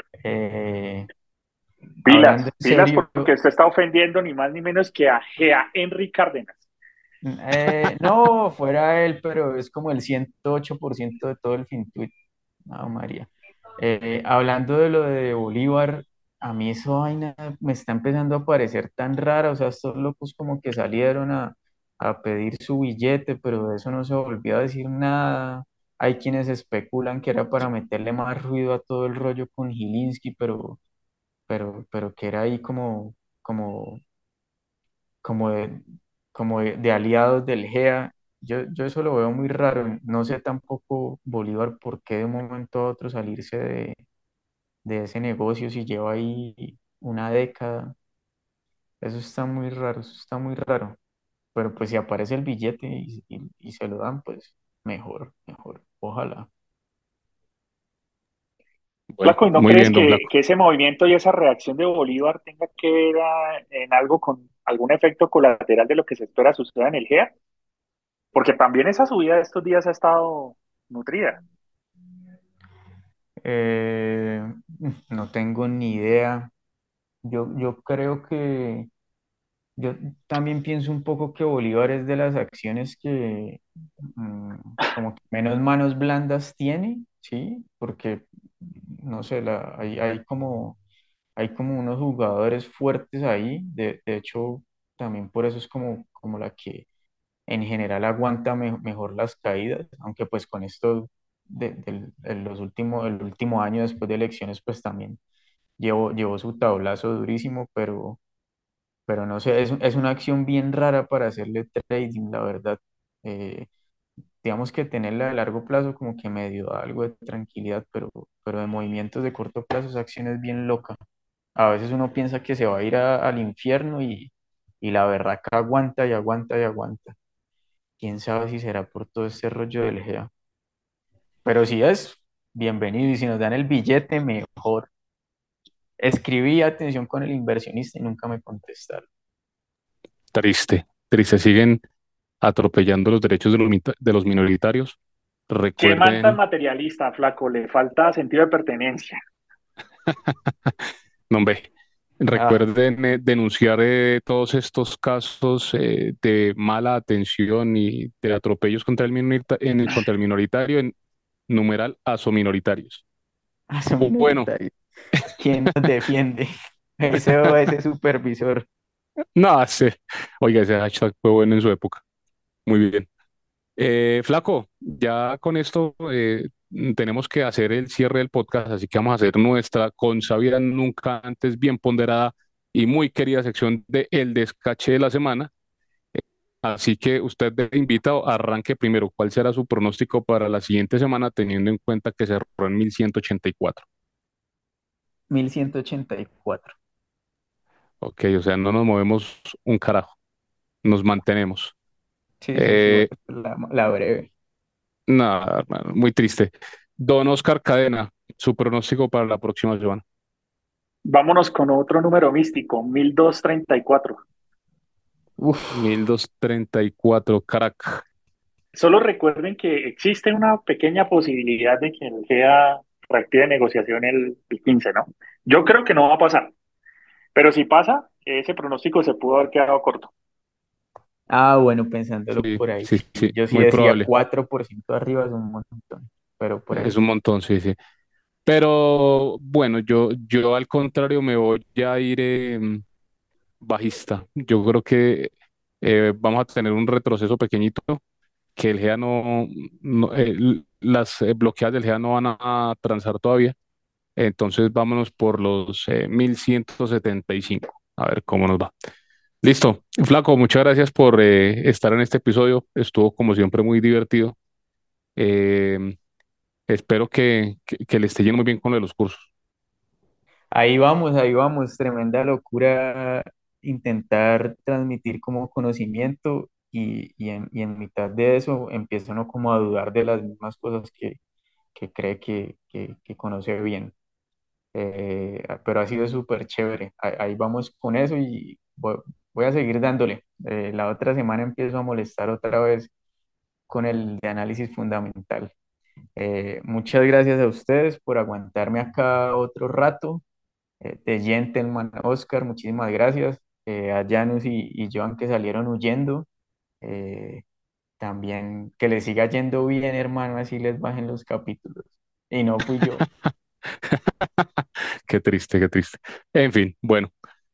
Eh, hablando Pilas, en pilas serio, porque usted está ofendiendo ni más ni menos que a Gea Henry Cárdenas. Eh, no, fuera él, pero es como el 108% de todo el Fintuit. No, María. Eh, hablando de lo de Bolívar, a mí esa vaina me está empezando a parecer tan rara. O sea, estos locos como que salieron a, a pedir su billete, pero de eso no se volvió a decir nada. Hay quienes especulan que era para meterle más ruido a todo el rollo con Gilinski, pero, pero, pero que era ahí como, como como de, como de, aliados del GEA. Yo, yo eso lo veo muy raro. No sé tampoco Bolívar por qué de un momento a otro salirse de, de ese negocio si lleva ahí una década. Eso está muy raro, eso está muy raro. Pero pues si aparece el billete y, y- y se lo dan, pues mejor, mejor. Ojalá. Bueno, Flaco, ¿y no muy crees bien, don que, Flaco. que ese movimiento y esa reacción de Bolívar tenga que ver en algo con algún efecto colateral de lo que se espera suceda en el GEA? Porque también esa subida de estos días ha estado nutrida. Eh, no tengo ni idea. Yo, yo creo que Yo también pienso un poco que Bolívar es de las acciones que mm, como que menos manos blandas tiene, ¿sí? Porque, no sé, la, hay, hay como, hay como unos jugadores fuertes ahí, de, de hecho, también por eso es como, como la que en general aguanta me- mejor las caídas, aunque pues con esto de, los últimos, el último año después de elecciones, pues también llevó, llevó su tablazo durísimo, pero pero no sé, es, es una acción bien rara para hacerle trading, la verdad. Eh, digamos que tenerla de largo plazo como que me dio algo de tranquilidad, pero, pero de movimientos de corto plazo esa acción es bien loca. A veces uno piensa que se va a ir al infierno y, y la berraca aguanta y aguanta y aguanta. Quién sabe si será por todo este rollo del GEA. Pero si es, bienvenido. Y si nos dan el billete, mejor. Escribí atención con el inversionista y nunca me contestaron. Triste, triste. Siguen atropellando los derechos de los, de los minoritarios. Qué manta materialista, flaco. Le falta sentido de pertenencia. no, ve. Recuerden eh, denunciar eh, todos estos casos eh, de mala atención y de atropellos contra el, en, contra el minoritario en numeral aso-minoritarios. Bueno. ¿Quién nos defiende? Ese o ese supervisor. No, sé. Oiga, ese hashtag fue bueno en su época. Muy bien. Flaco, ya con esto tenemos que hacer el cierre del podcast, así que vamos a hacer nuestra consabida nunca antes bien ponderada y muy querida sección de El Descache de la Semana. Así que usted de invitado arranque primero. ¿Cuál será su pronóstico para la siguiente semana, teniendo en cuenta que cerró en 1184? 1184. Ok, o sea, no nos movemos un carajo, nos mantenemos. Sí, eh, la, la breve. Nada, muy triste. Don Oscar Cadena, su pronóstico para la próxima semana. Vámonos con otro número místico, 1234. Uf. 1234, carac. Solo recuerden que existe una pequeña posibilidad de que el GEA reactive negociación el, el 15, ¿no? Yo creo que no va a pasar. Pero si pasa, ese pronóstico se pudo haber quedado corto. Ah, bueno, pensándolo por ahí. Sí, sí, Yo sí muy decía probable. 4% arriba es un montón, pero por ahí. Es un montón, sí, sí. Pero bueno, yo, yo al contrario me voy a ir em, bajista. Yo creo que eh, vamos a tener un retroceso pequeñito, que el GEA no, no- eh, las eh, bloqueadas del GEA no van a transar todavía. Entonces vámonos por los eh, 1175, a ver cómo nos va. Listo. Flaco, muchas gracias por estar en este episodio. Estuvo como siempre muy divertido. Espero que, que, que le esté yendo muy bien con lo de los cursos. Ahí vamos, ahí vamos, tremenda locura intentar transmitir como conocimiento y, y en, y en mitad de eso empieza uno como a dudar de las mismas cosas que, que cree que, que, que conoce bien. Eh, pero ha sido súper chévere. Ahí, ahí vamos con eso y voy, voy a seguir dándole. Eh, la otra semana empiezo a molestar otra vez con el de análisis fundamental. Eh, muchas gracias a ustedes por aguantarme acá otro rato. Eh, de Gentleman, Oscar, muchísimas gracias. Eh, a Janus y, y Joan que salieron huyendo. Eh, también que les siga yendo bien, hermano, así les bajen los capítulos. Y no fui yo. Qué triste, qué triste. En fin, bueno.